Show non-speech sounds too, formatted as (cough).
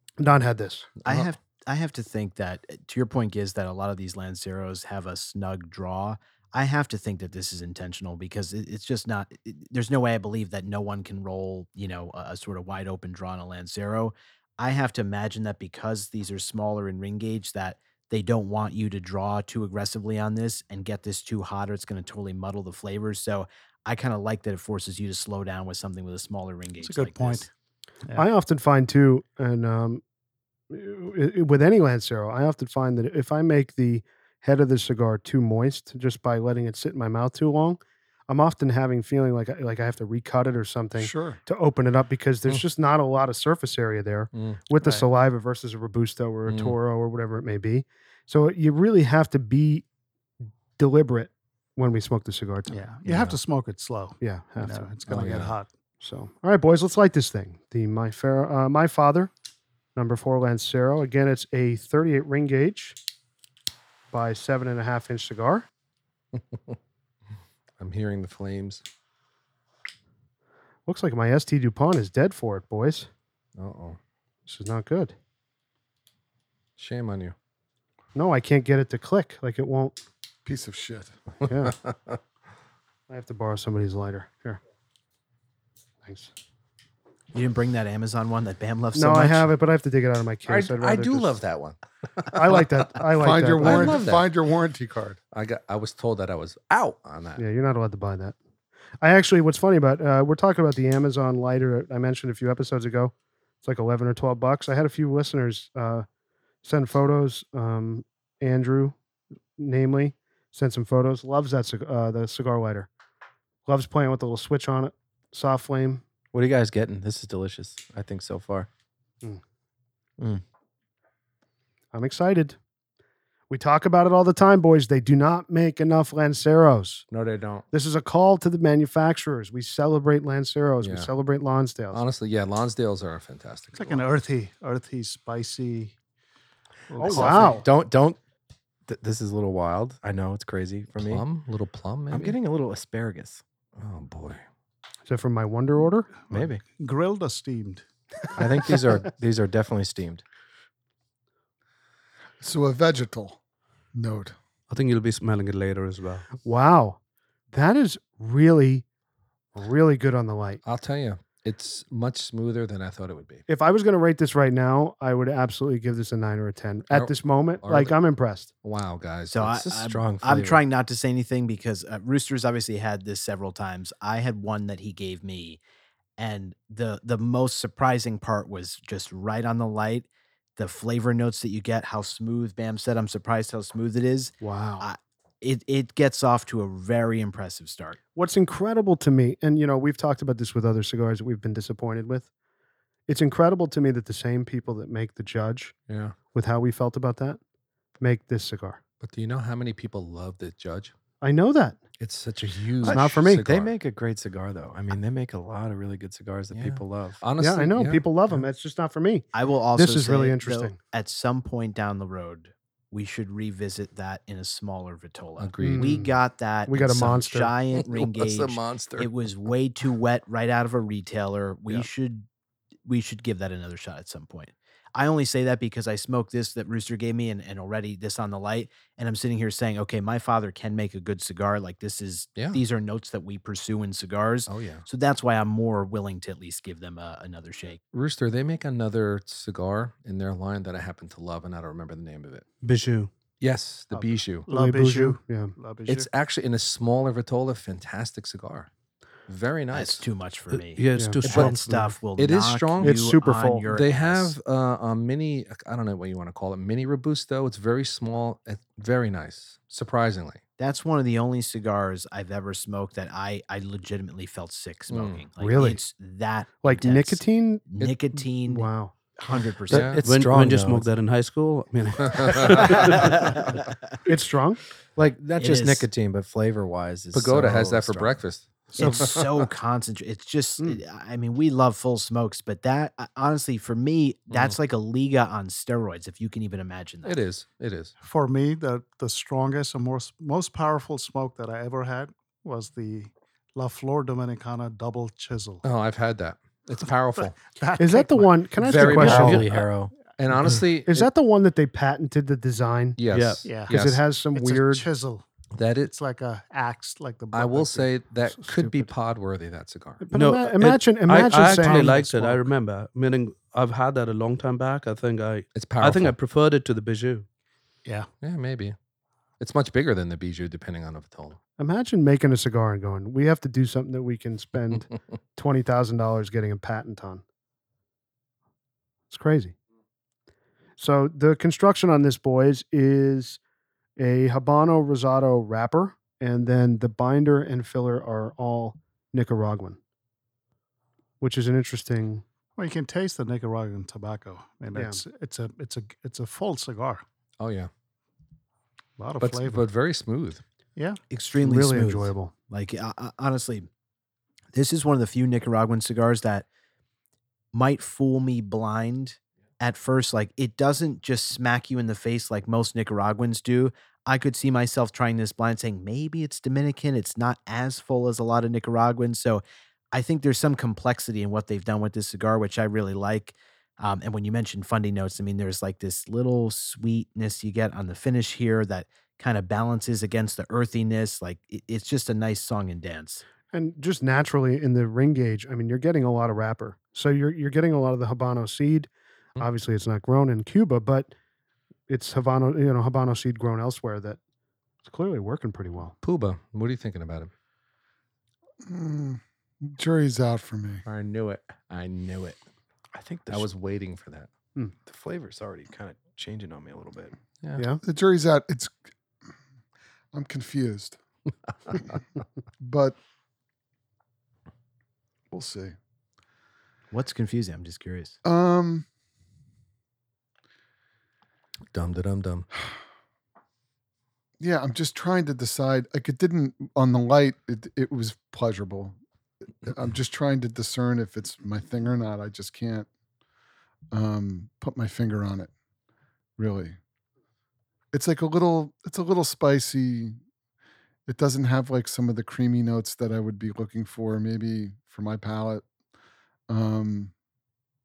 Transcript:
Don had this. I Uh-huh. have I have to think that uh, to your point, Giz, that a lot of these Lanceros have a snug draw. I have to think that this is intentional because it, it's just not. It, there's no way I believe that no one can roll, you know, a, a sort of wide open draw on a Lancero. I have to imagine that because these are smaller in ring gauge, that they don't want you to draw too aggressively on this and get this too hot, or it's going to totally muddle the flavors. So I kind of like that it forces you to slow down with something with a smaller ring gauge. It's a good like point. this. Yeah. I often find too, and um, i- i- with any Lancero, I often find that if I make the head of the cigar too moist just by letting it sit in my mouth too long, I'm often having feeling like I- like I have to recut it or something Sure. to open it up because there's Mm. just not a lot of surface area there Mm. with the Right. saliva versus a robusto or a Mm. toro or whatever it may be. So you really have to be deliberate when we smoke the cigar. Yeah. Time. You have to smoke it slow. Yeah, You have to. Oh, know, it's going to yeah. get hot. So, all right, boys, let's light this thing. The my Fer- uh, my father, number four Lancero. Again, it's a 38 ring gauge by seven and a half inch cigar. I'm hearing the flames. Looks like my ST Dupont is dead for it, boys. Uh oh. This is not good. Shame on you. No, I can't get it to click. Like it won't. Piece of shit. Yeah, I have to borrow somebody's lighter. Here. Thanks. You didn't bring that Amazon one that Bam loves so no, much. I have it, but I have to dig it out of my I, case. I'd I rather do just- love that one. I like that. (laughs) I like find that. your but I warrant- warranty. love that. Find your warranty card. I got. I was told that I was out on that. Yeah, you're not allowed to buy that. I actually, what's funny about uh, we're talking about the Amazon lighter I mentioned a few episodes ago. It's like eleven or twelve bucks. I had a few listeners uh, send photos. Um, Andrew, namely, sent some photos. Loves that cig- uh, the cigar lighter. Loves playing with the little switch on it. Soft flame. What are you guys getting? This is delicious. I think so far. I'm excited. We talk about it all the time, boys. They do not make enough Lanceros. No, they don't. This is a call to the manufacturers. We celebrate Lanceros. We Yeah. Uh, celebrate Lonsdales. Honestly, yeah, Lonsdales are fantastic. It's like an earthy, earthy, spicy. little Oh, coffee. wow. Don't don't. Th- this is a little wild. I know it's crazy for me. plum, little plum. Maybe? I'm getting a little asparagus. Oh boy. Is that from my Wonder Order? Maybe. Grilled or steamed? I think these (laughs) are (laughs) these are definitely steamed. So a vegetal note. I think you'll be smelling it later as well. Wow. That is really, really good on the light. I'll tell you, it's much smoother than I thought it would be. If I was going to rate this right now, I would absolutely give this a nine or a 10 Are- at this moment. are Like, the- I'm impressed. Wow, guys. So it's I- a I'm- strong. I'm flavor. trying not to say anything because uh, Rooster's obviously had this several times. I had one that he gave me, and the the most surprising part was just right on the light. The flavor notes that you get, how smooth. Bam said, "I'm surprised how smooth it is." Wow. I- It it gets off to a very impressive start. What's incredible to me, and you know, we've talked about this with other cigars that we've been disappointed with. It's incredible to me that the same people that make the judge Yeah. with how we felt about that make this cigar. But do you know how many people love the judge? I know that. It's such a huge. not for me. cigar. They make a great cigar though. I mean, they make a lot of really good cigars that Yeah. people love. Uh, honestly. yeah, I know. yeah, People love yeah. them. It's just not for me. I will also. is really say, though, interesting. at some point down the road, we should revisit that in a smaller vitola. Agreed. We Mm. got that. We in got a some monster. (laughs) giant ring What's gauge. a monster? It was way too wet right out of a retailer. We Yeah. should we should give that another shot at some point. I only say that because I smoked this that Rooster gave me and, and already this on the light. And I'm sitting here saying, okay, my father can make a good cigar. Like this is Yeah. these are notes that we pursue in cigars. oh yeah. So that's why I'm more willing to at least give them a, another shake. Rooster. They make another cigar in their line that I happen to love, and I don't remember the name of it. Bijou. Yes, the Okay. Bijou. La Louis Bijou. Yeah. La Bijou. It's actually in a smaller Vitola, fantastic cigar. Very nice. That's too much for Uh, me. Yeah, it's Yeah. too That strong. stuff will. It is knock strong. It's you super on full. your they ass. have uh, a mini, I don't know what you want to call it, mini Robusto. It's very small, it's very nice, surprisingly. (laughs) That's one of the only cigars I've ever smoked that I I legitimately felt sick smoking. Like, really? It's that Like intense. nicotine. Nicotine, Wow. hundred That- percent. it's when, strong. when you though. smoked that in high school, I mean, (laughs) It's strong. (laughs) Like not It just is. nicotine, but flavor wise. is Pagoda has so that for strong. breakfast. (laughs) it's so concentrated. It's just, Mm. it- I mean, we love full smokes, but that uh, honestly, for me, that's like a Liga on steroids, if you can even imagine that. It is. It is. For me, the the strongest and most most powerful smoke that I ever had was the La Flor Dominicana Double (laughs) Chisel. Oh, I've had that. It's powerful. Is that kicked the my- one? Can I ask you a Very question? powerful. Holy Harrow. And honestly, Is it- that the one that they patented the design? Yes. Yeah. Because yes. it has some It's weird. a chisel. that it It's like a axe, like the. I bl- will like the- say that so could be stupid. pod worthy that cigar. But No, ima- it- imagine, I, imagine I actually saying liked it. I remember. Meaning, I've had that a long time back. I think I, It's powerful. I think I preferred it to the Bijou. yeah, maybe. It's much bigger than the Bijou, depending on the Vitola. Imagine making a cigar and going, we have to do something that we can spend (laughs) twenty thousand dollars getting a patent on. It's crazy. So the construction on this, boys, is a Habano Rosado wrapper, and then the binder and filler are all Nicaraguan, which is an interesting. Well, you can taste the Nicaraguan tobacco, and Yeah. it's it's a it's a it's a full cigar. Oh yeah, A lot of but flavor. but very smooth. Extremely really smooth. enjoyable. Like uh, uh, honestly, this is one of the few Nicaraguan cigars that might fool me blind at first. Like it doesn't just smack you in the face like most Nicaraguans do. I could see myself trying this blind, saying maybe it's Dominican. It's not as full as a lot of Nicaraguans. So I think there's some complexity in what they've done with this cigar, which I really like. Um, and when you mentioned funding notes, I mean, there's like this little sweetness you get on the finish here that kind of balances against the earthiness. Like it, it's just a nice song and dance. And just naturally in the ring gauge, I mean, you're getting a lot of wrapper. So you're you're getting a lot of the Habano seed. Mm. Mhm. Obviously, it's not grown in Cuba, but it's Habano, you know, Habano seed grown elsewhere that it's clearly working pretty well. Puba, what are you thinking about it? Mm, jury's out for me. I knew it. I knew it. I think the, I was waiting for that. the flavor's already kind of changing on me a little bit. Yeah. The jury's out. It's (laughs) I'm confused, (laughs) but we'll see. What's confusing? I'm just curious. Um, dum da dum dum. yeah, I'm just trying to decide. Like it didn't on the light. It it was pleasurable. Uh, I'm just trying to discern if it's my thing or not. I just can't um, put my finger on it. Really, it's like a little. It's a little spicy. It doesn't have like some of the creamy notes that I would be looking for, maybe for my palate. Um,